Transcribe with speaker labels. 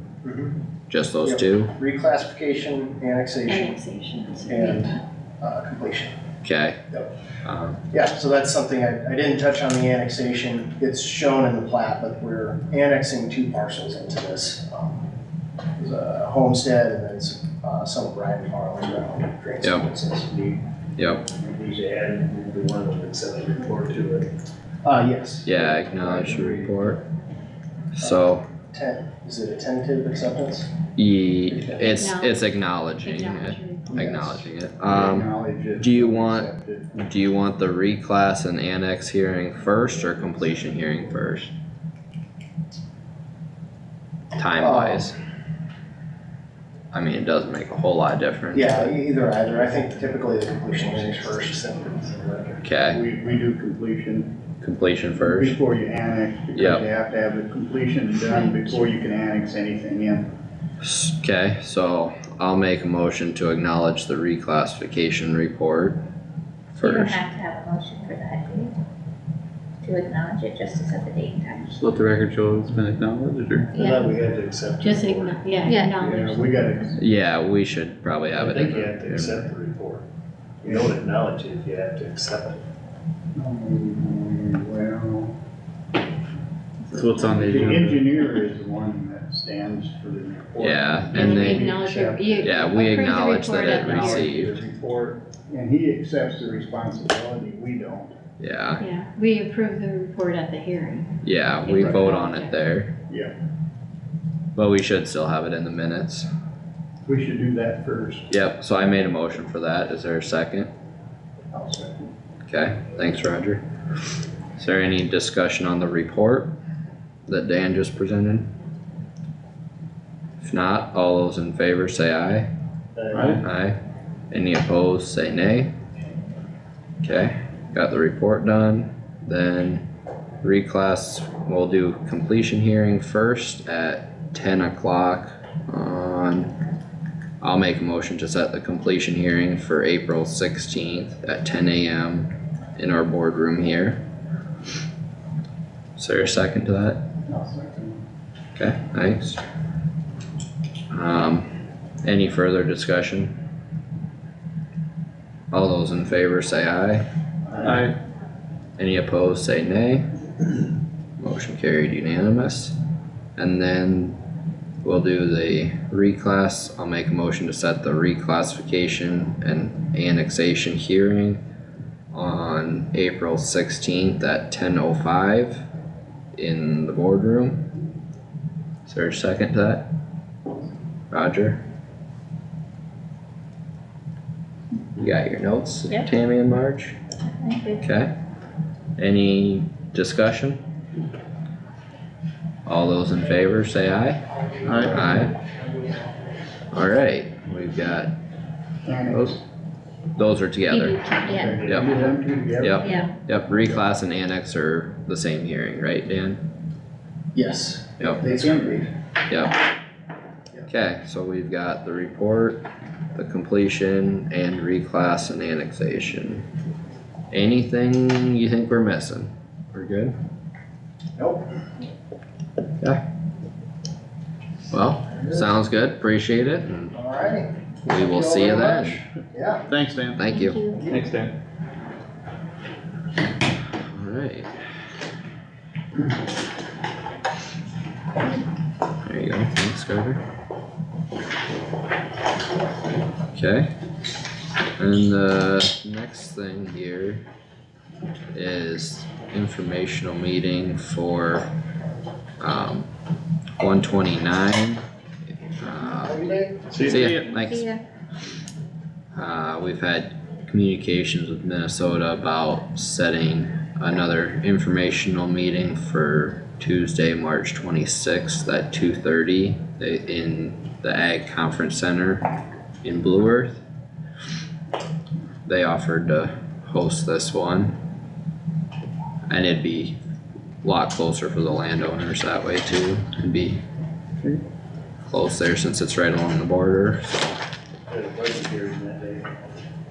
Speaker 1: Mhm.
Speaker 2: just those
Speaker 1: Yep.
Speaker 2: two?
Speaker 1: Reclassification, annexation,
Speaker 3: annexation, so we have
Speaker 1: And-
Speaker 3: that.
Speaker 1: uh, completion.
Speaker 2: Okay.
Speaker 1: Yep.
Speaker 2: Um,
Speaker 1: Yeah, so that's something I, I didn't touch on the annexation. It's shown in the plat, but we're annexing two parcels into this. um, There's a homestead and then some, uh, some of Ryan Farley ground. drains
Speaker 2: Yep.
Speaker 1: and stuff.
Speaker 2: yep,
Speaker 4: We need to add the one that would send a report to it.
Speaker 1: Uh, yes.
Speaker 2: yeah, acknowledge the report. So,
Speaker 1: Ten, is it a tentative acceptance?
Speaker 2: ye, it's,
Speaker 3: No.
Speaker 2: it's acknowledging it,
Speaker 3: Acknowledge.
Speaker 2: acknowledging it. Um,
Speaker 5: Acknowledge it,
Speaker 2: do you want-
Speaker 5: accept it.
Speaker 2: do you want the reclass and annex hearing first or completion hearing first? Time wise.
Speaker 1: Um,
Speaker 2: I mean, it doesn't make a whole lot of difference.
Speaker 1: Yeah, e- either, either. I think typically the completion is first. then-
Speaker 2: Okay,
Speaker 5: We, we do completion
Speaker 2: completion first,
Speaker 5: before you annex, because you
Speaker 2: Yep.
Speaker 5: have to have the completion done before you can annex anything in.
Speaker 2: S- okay, so I'll make a motion to acknowledge the reclassification report
Speaker 6: You don't
Speaker 2: first.
Speaker 6: have to have a motion for that, do you? To acknowledge it, just to set the date and time.
Speaker 7: Just let the record show it's been acknowledged or?
Speaker 4: I thought we had to accept. the
Speaker 3: Just
Speaker 4: report.
Speaker 3: igno- yeah,
Speaker 6: Yeah.
Speaker 5: Yeah,
Speaker 3: acknowledge.
Speaker 5: we gotta,
Speaker 2: Yeah, we should probably have
Speaker 4: I
Speaker 2: it
Speaker 4: think you have to
Speaker 2: in.
Speaker 4: accept the report. You don't acknowledge it, you have to accept it.
Speaker 5: um, well,
Speaker 7: That's what's on the
Speaker 5: the
Speaker 7: agenda.
Speaker 5: engineer is the one that stands for the report.
Speaker 2: Yeah,
Speaker 3: And
Speaker 2: and
Speaker 3: we
Speaker 2: they,
Speaker 3: acknowledge, it. you.
Speaker 2: yeah, we
Speaker 3: approve the
Speaker 2: acknowledge that
Speaker 3: report
Speaker 2: it
Speaker 3: at the-
Speaker 2: received-
Speaker 5: The report, and he accepts the responsibility, we don't.
Speaker 2: yeah,
Speaker 3: Yeah, we approve the report at the hearing.
Speaker 2: yeah, we vote on it there.
Speaker 5: Yeah.
Speaker 2: But we should still have it in the minutes.
Speaker 5: We should do that first.
Speaker 2: Yep, so I made a motion for that. Is there a second?
Speaker 1: I'll second.
Speaker 2: Okay, thanks Roger. Is there any discussion on the report that Dan just presented? If not, all those in favor say aye.
Speaker 4: Right.
Speaker 2: Aye. Any opposed, say nay. Okay, got the report done, then reclass, we'll do completion hearing first at ten o'clock on. I'll make a motion to set the completion hearing for April sixteenth at ten AM in our boardroom here. Is there a second to that? Okay, thanks. Um, any further discussion? All those in favor say aye,
Speaker 7: Aye.
Speaker 2: any opposed say nay. Motion carried unanimous. And then we'll do the reclass, I'll make a motion to set the reclassification and annexation hearing on April sixteenth at ten oh five in the boardroom. Is there a second to that? Roger? You got your notes,
Speaker 6: Yeah.
Speaker 2: Tammy and Marge?
Speaker 6: I think
Speaker 2: Okay. Any discussion? All those in favor, say aye. Aye. Alright, we've got,
Speaker 5: Annex.
Speaker 2: those, those are together.
Speaker 6: we- Yeah,
Speaker 5: Okay,
Speaker 2: Yep.
Speaker 5: Do them two together.
Speaker 2: Yep,
Speaker 6: yeah,
Speaker 2: yep, reclass and annex are the same hearing, right, Dan?
Speaker 1: Yes.
Speaker 2: Yep.
Speaker 1: They can be.
Speaker 2: Yep. Okay, so we've got the report, the completion, and reclass and annexation. Anything you think we're missing? We're good?
Speaker 1: Nope.
Speaker 2: Well, sounds good, appreciate it, and
Speaker 1: Alrighty.
Speaker 2: we will see you then.
Speaker 1: Yeah.
Speaker 7: Thanks, Dan.
Speaker 2: Thank you.
Speaker 7: Thanks, Dan.
Speaker 2: Alright. There you go, thanks Carter. Okay, and the next thing here is informational meeting for, um, one twenty-nine. Uh,
Speaker 1: Have a good day.
Speaker 2: See ya, thanks.
Speaker 6: see ya.
Speaker 2: Uh, we've had communications with Minnesota about setting another informational meeting for Tuesday, March twenty-sixth at two thirty in the Ag Conference Center in Blue Earth. They offered to host this one. And it'd be a lot closer for the landowners that way too. It'd be close there since it's right along the border,
Speaker 4: Had a budget hearing that day.